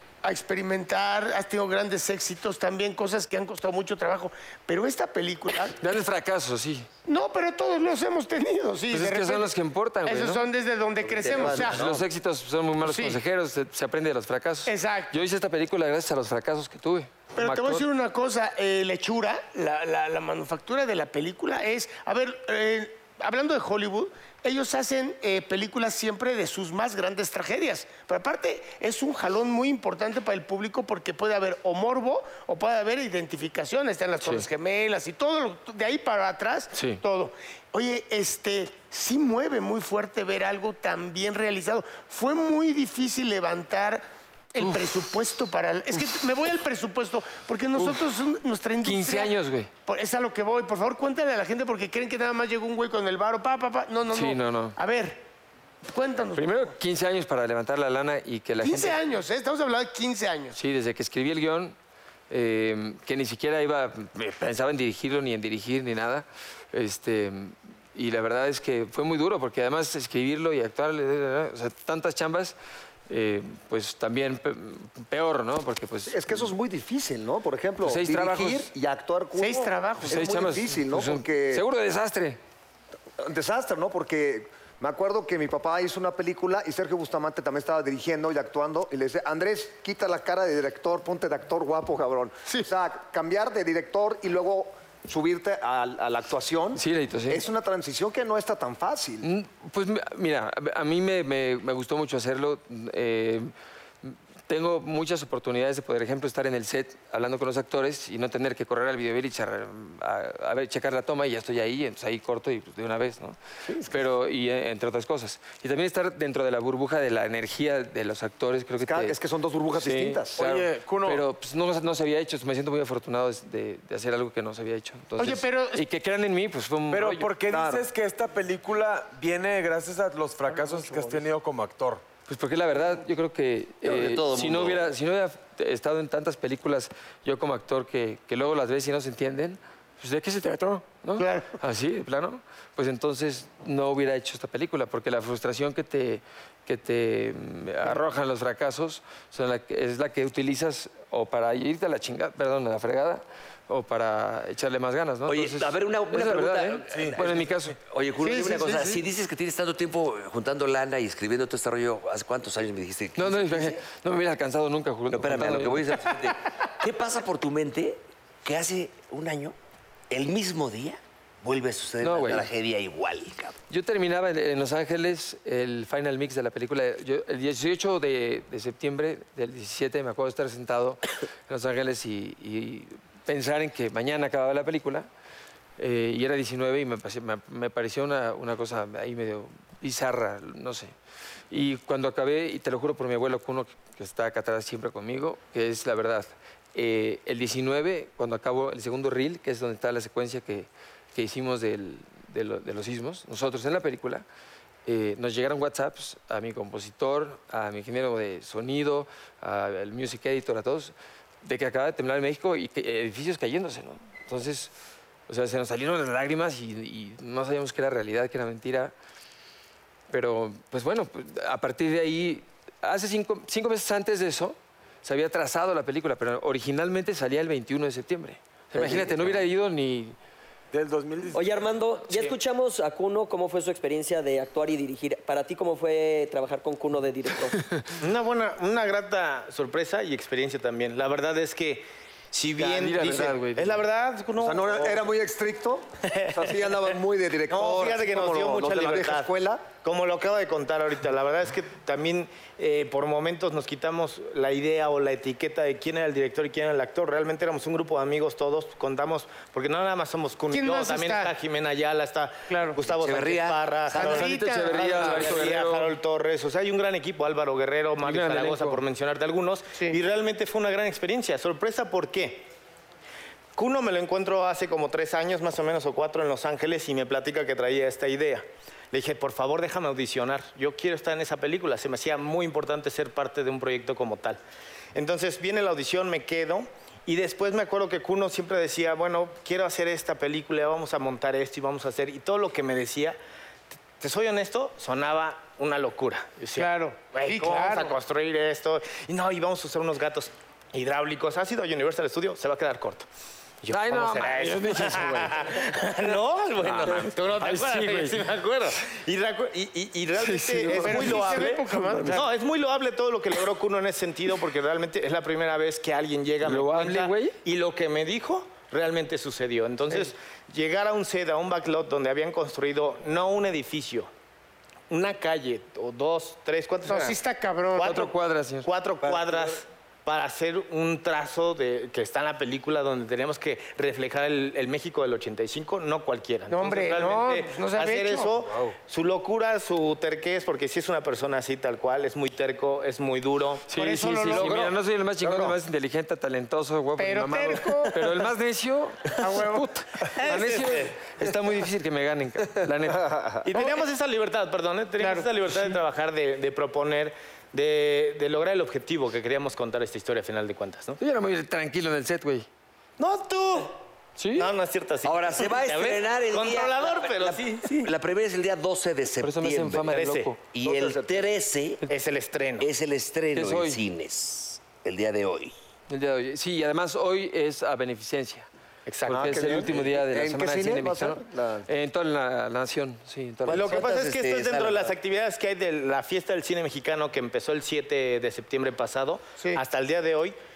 a experimentar, has tenido grandes éxitos también, cosas que han costado mucho trabajo. Pero esta película, pues, grandes fracasos, sí. no, pero todos los hemos tenido, sí. Pues de es que son repente- los que importan, güey, Esos ¿no? son desde donde crecemos. o sea, Pues Los éxitos son muy malos Sí. consejeros, se, se aprende de los fracasos. Exacto. Yo hice esta película gracias a los fracasos que tuve. Pero Como te voy a actor. decir una cosa, eh, lechura, la, la- la manufactura de la película es, a ver, eh, hablando de Hollywood, ellos hacen eh, películas siempre de sus más grandes tragedias, pero aparte es un jalón muy importante para el público porque puede haber o morbo o puede haber identificación, están las torres gemelas y todo, lo- de ahí para atrás, Sí. todo. Oye, este, sí mueve muy fuerte ver algo tan bien realizado. Fue muy difícil levantar el presupuesto para... el- Es que me voy al presupuesto, porque nosotros, un- nuestra industria... 15 años, güey. Por- Es a lo que voy. Por favor, cuéntale a la gente, porque creen que nada más llegó un güey con el varo, pa, pa, pa. No, no, no. Sí, no, no. A ver, cuéntanos. Primero, 15 años para levantar la lana y que la 15 gente... años, ¿eh? Estamos hablando de 15 años. Sí, desde que escribí el guión, eh, que ni siquiera iba, eh, pensaba en dirigirlo, ni en dirigir, ni nada. Este, y la verdad es que fue muy duro, porque además escribirlo y actuar, eh, eh, eh, o sea, tantas chambas, eh, pues también pe- peor, ¿no? Porque pues... Es que eso es muy difícil, ¿no? Por ejemplo, Seis dirigir trabajos. y actuar como... Seis trabajos. Es seis muy chambas, difícil, ¿no? pues, un- Porque... Seguro de desastre. un desastre, ¿no? Porque me acuerdo que mi papá hizo una película y Sergio Bustamante también estaba dirigiendo y actuando y le dice, Andrés, quita la cara de director, ponte de actor guapo, cabrón. Sí. O sea, cambiar de director y luego subirte a, a la actuación. Sí, Leito, sí. Es una transición que no está tan fácil. Mm, Pues mi- mira, a a mí me, me- me gustó mucho hacerlo. eh, tengo muchas oportunidades de, por ejemplo, estar en el set hablando con los actores y no tener que correr al video y charrar- a, a ver, checar la toma y ya estoy ahí, entonces ahí corto y pues, de una vez, ¿no? Pero, y eh, entre otras cosas. Y también estar dentro de la burbuja de la energía de los actores, creo que Ca- te- es que son dos burbujas Sí, distintas. claro. Oye, Cuno. Pero pues, no, no se había hecho, me siento muy afortunado de, de- de hacer algo que no se había hecho. Entonces, Oye, pero- Y que crean en mí, pues fue un Pero rollo. ¿por qué Claro. dices que esta película viene gracias a los fracasos que has tenido como actor? Pues porque la verdad, yo creo que, Creo que eh, todo si, no mundo- hubiera, si no hubiera estado en tantas películas yo como actor que, que luego las ves y no se entienden, pues de qué se trató, ¿no? Así, de plano. Pues entonces no hubiera hecho esta película, porque la frustración que te, que te mm, arrojan los fracasos son la que- es la que utilizas o para irte a la chingada, perdón, a la fregada, o para echarle más ganas, ¿no? Oye, Entonces, a ver, una, una esa es la pregunta. verdad, ¿eh? Bueno, en mi caso. Oye, Julio, Sí, dime una sí, sí, cosa. sí. Si dices que tienes tanto tiempo eh, juntando lana y escribiendo todo este rollo, ¿hace cuántos años me dijiste? No, no, no me hubiera alcanzado nunca, Julio. No, espérame, a lo que voy es al siguiente. ¿Qué pasa por tu mente que hace un año, el mismo día, vuelve a suceder No, una güey. tragedia igual, cabrón? Yo terminaba en- en Los Ángeles el final mix de la película. Yo, el 18 de, de septiembre del 17 me acuerdo de estar sentado en Los Ángeles y, y pensar en que mañana acababa la película. eh, y era 19 y me, pase- me- me pareció una, una cosa ahí medio bizarra, no sé. Y cuando acabé, y te lo juro por mi abuelo Cuno, que está acá atrás siempre conmigo, que es la verdad, eh, el 19, cuando acabo el segundo reel, que es donde está la secuencia que, que hicimos del- de, lo- de los sismos, nosotros en la película, eh, nos llegaron WhatsApps a mi compositor, a mi ingeniero de sonido, a- al music editor, a todos, de que acaba de temblar en México y que- edificios cayéndose, ¿no? Entonces, o sea, se nos salieron las lágrimas y, y no sabíamos qué era realidad, qué era mentira. Pero, pues bueno, pues, a partir de ahí, hace cinco, cinco meses antes de eso, se había trazado la película, pero originalmente salía el 21 de septiembre. O sea, imagínate, no hubiera ido ni... Del 2016. Oye, Armando, ya escuchamos a Cuno cómo fue su experiencia de actuar y dirigir. Para ti, ¿cómo fue trabajar con Cuno de director? Una buena, una grata sorpresa y experiencia también. La verdad es que, si bien. di la dice- verdad, güey. es la verdad, no. O sea, no era, era muy estricto. O sea, sí andaba muy de director. No, fíjate así que nos como dio los- mucha los de la libertad. vieja escuela. Como lo acabo de contar ahorita, la verdad es que también eh, por momentos nos quitamos la idea o la etiqueta de quién era el director y quién era el actor. Realmente éramos un grupo de amigos todos, contamos, porque no nada más somos Kun y ¿Quién yo, más también está? está? Jimena Ayala, está Gustavo Sánchez Echeverría, Parra, Harold- Sandrita Echeverría, Harold Alberto García, Guerrero. Harold Torres, o sea, hay un gran equipo, Álvaro Guerrero, Mario gran Zaragoza, elenco. por mencionarte algunos, Sí. y realmente fue una gran experiencia. Sorpresa, ¿por qué? Cuno me lo encuentro hace como tres años, más o menos, o cuatro en Los Ángeles y me platica que traía esta idea. Le dije, por favor, déjame audicionar. Yo quiero estar en esa película. Se me hacía muy importante ser parte de un proyecto como tal. Entonces viene la audición, me quedo. Y después me acuerdo que Cuno siempre decía, bueno, quiero hacer esta película, vamos a montar esto y vamos a hacer. Y todo lo que me decía, te soy honesto, sonaba una locura. Yo decía, Claro. "Güey, Sí, ¿cómo Vamos claro. a construir esto. Y no, y vamos a usar unos gatos hidráulicos. ¿Has ido a Universal Studio? Se va a quedar corto. Y yo, Ay, "¿Cómo no, será mames, eso?". yo no dije eso, no, bueno, tú no te Ay, sí, acuerdas, güey. sí, me acuerdo. Y, recu- y- y- y realmente es muy Pero sí se ve loable. poca madre. No, es muy loable todo lo que logró Kuno en ese sentido, porque realmente es la primera vez que alguien llega a mi Loable, cuenta güey. y lo que me dijo realmente sucedió. Entonces, llegar a un set, a un backlot donde habían construido no un edificio, una calle o dos, tres, ¿cuántos No, eran? sí está cabrón. Cuatro cuadras, señor. Cuatro cuadras para hacer un trazo de, que está en la película donde tenemos que reflejar el, el México del 85, no cualquiera. No, hombre, no, realmente, pues no se había hacer hecho. eso, su locura, su terquez, porque si es una persona así tal cual, es muy terco, es muy duro. Sí, Por eso sí, lo sí, sí. logró. Mira, no soy el más chingón, el más inteligente, talentoso, guapo, Pero mi mamado. terco. Pero el más necio, A huevo. puta, el necio Pues, está muy difícil que me ganen, ca- la neta. Y teníamos esa libertad, perdón, ¿eh? teníamos esa libertad de trabajar, de, de proponer, de, de lograr el objetivo que queríamos contar esta historia a final de cuentas, ¿no? Yo era muy tranquilo en el set, güey. No, tú. ¿Sí? No, no es cierto así. Ahora, se va a ¿Ya ves? estrenar el día- Controlador, pero sí, sí. La primera es el día 12 de Por eso me septiembre. hacen fama de trece. loco. Y el 13 Es el estreno. es el estreno ¿Qué es en hoy? cines, el día de hoy. El día de hoy. Sí, y además hoy es a beneficencia. Exacto. Porque Ah, es qué el bien. último día de la ¿En qué semana de cine cine va a ser? mexicano. La- En toda la nación, sí. en toda la Pues Lo que nación. pasa es que Este, esto es está dentro de la- las actividades que hay de la fiesta del cine mexicano que empezó el 7 de septiembre pasado Sí. hasta el día de hoy.